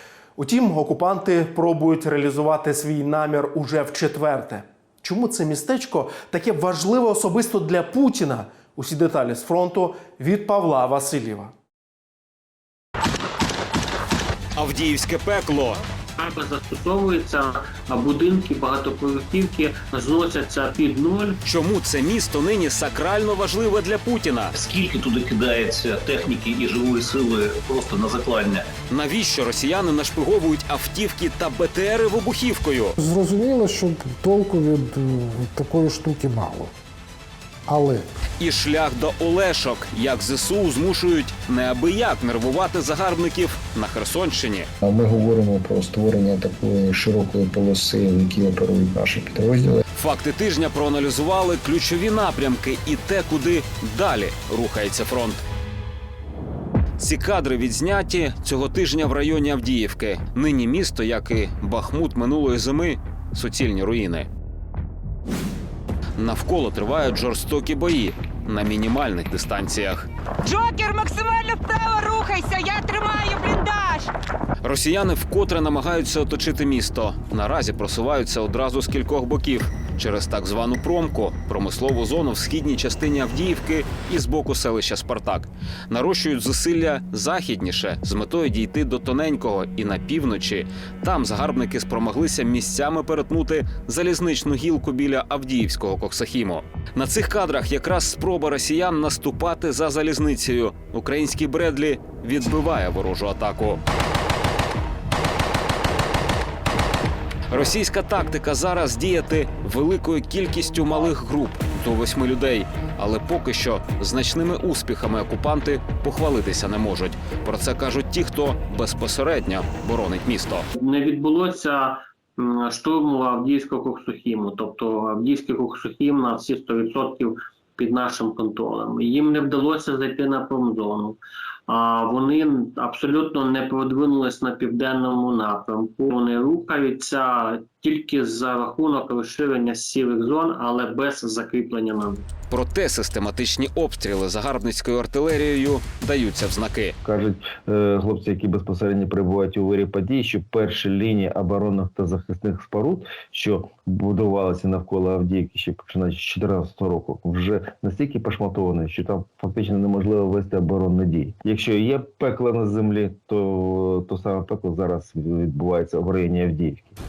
Утім, окупанти пробують реалізувати свій намір уже в четверте. Чому це містечко таке важливе особисто для Путіна? Усі деталі з фронту від Павла Васильєва. Авдіївське пекло. Фарба застосовується, а будинки, багатоповерхівки зносяться під ноль. Чому це місто нині сакрально важливе для Путіна? Скільки туди кидається техніки і живої сили просто на заклання? Навіщо росіяни нашпиговують автівки та БТРи вибухівкою? Зрозуміло, що толку від е, такої штуки мало. Але І шлях до Олешок, як ЗСУ змушують неабияк нервувати загарбників на Херсонщині. А Ми говоримо про створення такої широкої полоси, в якій оперують наші підрозділи. Факти тижня проаналізували ключові напрямки і те, куди далі рухається фронт. Ці кадри відзняті цього тижня в районі Авдіївки. Нині місто, як і Бахмут минулої зими, суцільні руїни. Навколо тривають жорстокі бої на мінімальних дистанціях. Джокер, максимально вправо рухайся! Я тримаю бліндаж! Росіяни вкотре намагаються оточити місто. Наразі просуваються одразу з кількох боків через так звану промку, промислову зону в східній частині Авдіївки і з боку селища Спартак. Нарощують зусилля західніше з метою дійти до тоненького і на півночі. Там загарбники спромоглися місцями перетнути залізничну гілку біля Авдіївського Коксахіму. На цих кадрах якраз спроба росіян наступати за залізницею. Український Бредлі відбиває ворожу атаку. Російська тактика зараз діяти великою кількістю малих груп до восьми людей, але поки що значними успіхами окупанти похвалитися не можуть. Про це кажуть ті, хто безпосередньо боронить місто. Не відбулося штурму Авдіївського Коксухіму, тобто Авдіївський Коксухім на всі 100% під нашим контролем. Їм не вдалося зайти на промзону. Вони абсолютно не продвинулись на південному напрямку. Вони рухаються тільки за рахунок розширення сірих зон, але без закріплення на них. Проте систематичні обстріли загарбницькою артилерією даються в знаки. кажуть е, хлопці, які безпосередньо перебувають у вирі подій, що перші лінії оборонних та захисних споруд, що будувалися навколо Авдіївки, ще починаючи з 2014 року, вже настільки пошматовані, що там фактично неможливо вести оборонні дії. Якщо є пекло на землі, то то саме пекло зараз відбувається в районі Авдіївки.